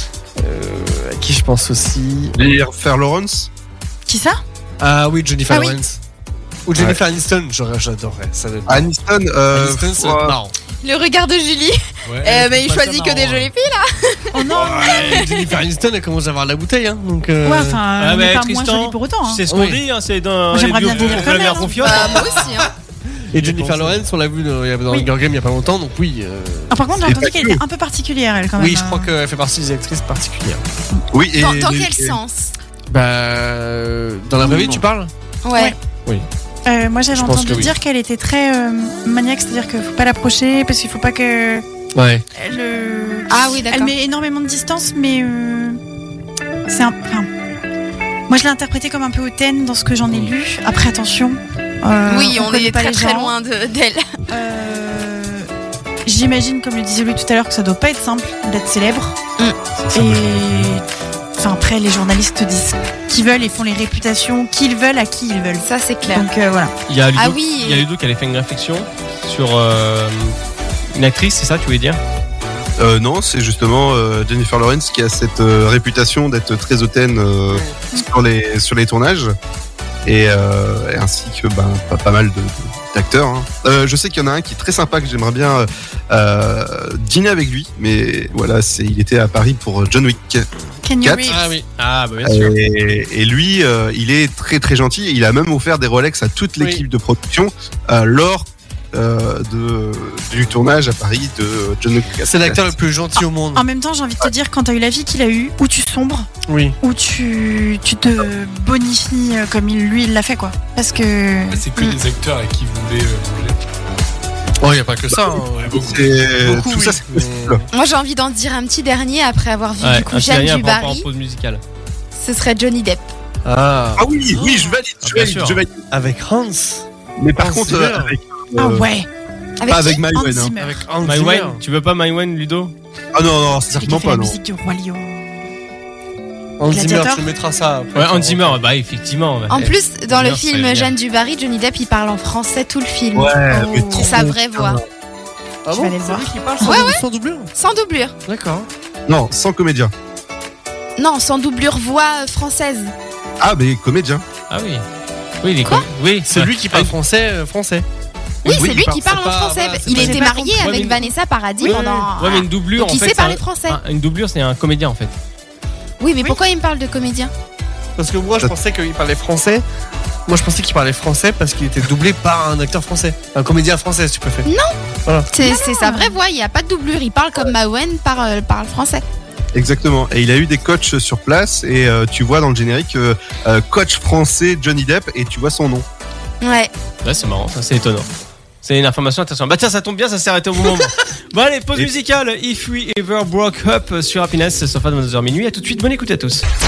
euh, à qui je pense aussi Lire Faire Lawrence. qui ça Ah oui, Jennifer Ah oui. Lawrence. Ou Jennifer Aniston, j'aurais- j'adorerais. Ça doit être- Aniston. Euh, Aniston, ça doit être ouah, marrant. Le regard de Julie. Ouais, Euh, c'est mais il pas hein. choisit ça que des marrant, jolies filles. Oh non Ouais, Jennifer Aniston, elle commence à avoir de la bouteille. Hein, donc, euh, Ouais, enfin, Ah, on mais n'est pas moins Tristan, joli pour autant. hein. C'est ce qu'on Oui. dit, hein, c'est dans Moi, j'aimerais bien Ah, vidéos dire pour quand la meilleure même. confiance. Bah, moi aussi. Hein. et Jennifer pensé. Lawrence, on l'a vu dans, dans Oui. Hunger Game il n'y a pas longtemps, donc oui. euh, Ah, par contre, j'ai c'est entendu pas qu'elle était un peu particulière, elle, quand même. oui, je crois euh. qu'elle fait partie des actrices particulières. Oui, et. Dans, dans et- quel sens Bah, euh, dans la vraie vie, tu parles Ouais. Euh, moi, j'avais Je pense entendu que oui. dire qu'elle était très euh, maniaque, c'est-à-dire qu'il faut pas l'approcher parce qu'il faut pas que Ouais. elle, euh, Ah oui, d'accord. Elle met énormément de distance, mais euh, c'est un. enfin, moi, je l'ai interprété comme un peu hautaine dans ce que j'en ai lu. Après, attention. euh, Oui, on, connaît est pas très les très gens. loin de- d'elle. Euh, J'imagine, comme le disait lui tout à l'heure, que ça doit pas être simple d'être célèbre. hein. Et enfin, après, les journalistes disent ce qu'ils veulent et font les réputations qu'ils veulent à qui ils veulent. Ça, c'est clair. Donc euh, voilà. Il y a Ludo, Ah oui. il y a Ludo qui avait fait une réflexion sur euh, une actrice, c'est ça que tu voulais dire Euh, non, c'est justement euh, Jennifer Lawrence qui a cette euh, réputation d'être très hautaine euh, sur, les, sur les tournages. Et, euh, et ainsi que ben, pas, pas mal de- de- d'acteurs. hein. Euh, je sais qu'il y en a un qui est très sympa, que j'aimerais bien euh, euh, dîner avec lui. Mais voilà, c'est il était à Paris pour euh, John Wick. Kenny Quatre. Reeves. Ah oui. Ah bah bien Euh, sûr. Et, et lui, euh, il est très très gentil. Il a même offert des Rolex à toute l'équipe de production euh, lors euh, de, du tournage à Paris de John Wick. C'est l'acteur le plus gentil au monde. En même temps, j'ai envie de te dire, quand t'as eu la vie qu'il a eue, où tu sombres, Oui. où tu, tu te bonifies euh, comme il, lui, il l'a fait, quoi. Parce que. Ah, C'est que des acteurs à qui vous voulez euh, Oh, il a pas que ça. hein. manger. Ouais, beaucoup. C'est- Beaucoup, tout oui. ça, c'est possible. Moi, j'ai envie d'en dire un petit dernier après avoir vu Ouais, du coup un Jeanne dernier avant de part en Dubarry. pause musicale. Ce serait Johnny Depp. Ah. Ah oui, oui, je valide, Ah, je bien valide, sûr. je valide. Avec Hans. Mais par Hans contre, Zimmer. euh, avec, Ah euh, ouais, Avec pas qui avec Hans Maïwen. Zimmer. Avec Hans. My Zimmer. Wine, tu veux pas My Wine, Ludo Ah non, non, C'est lui qui a certainement fait la pas, non. musique du Roi Lion. Hans Zimmer, Gladiator. tu mettra ça. après. Ouais, Hans Zimmer, bah effectivement. ouais. En plus, dans le Zimmer, c'est film génial. Jeanne Dubarry, Johnny Depp, il parle en français tout le film. Ouais, Ah, Oh. mais trop. C'est sa vraie voix. Ah Je bon vais aller le C'est voir. lui qui parle sans, Ouais, sans doublure Sans doublure. D'accord. Non, sans comédien. Non, sans doublure voix euh, française. Ah, mais comédien. Ah oui. Oui, il est Quoi con- Oui, C'est lui qui parle français, euh, français. Oui, Oui, c'est lui il qui parle- parle en c'est pas- français. voilà, c'est il pas- j'ai était pas marié compris. avec Ouais, mais- Vanessa Paradis Oui, oui, pendant. oui. Ah. Ouais, mais une doublure Donc en il fait. sait c'est parler un- français. un- Une doublure, c'est un comédien en fait. Oui, mais pourquoi il me parle de comédien Parce que moi, je pensais qu'il parlait français. Moi, je pensais qu'il parlait français parce qu'il était doublé par un acteur français. Un comédien français, si tu préfères. C'est c'est sa vraie voix, il n'y a pas de doublure. Il parle comme Mawen parle, parle français. Exactement. Et il a eu des coachs sur place. Et euh, tu vois dans le générique, euh, euh, coach français Johnny Depp, et tu vois son nom. Ouais. Là, c'est marrant, ça, c'est étonnant. C'est une information intéressante. Bah tiens, ça tombe bien, ça s'est arrêté au bon moment. bon allez, pause Et- musicale. If we ever broke up euh, sur Happiness, sauf à 22h minuit. À tout de suite, bonne écoute à tous.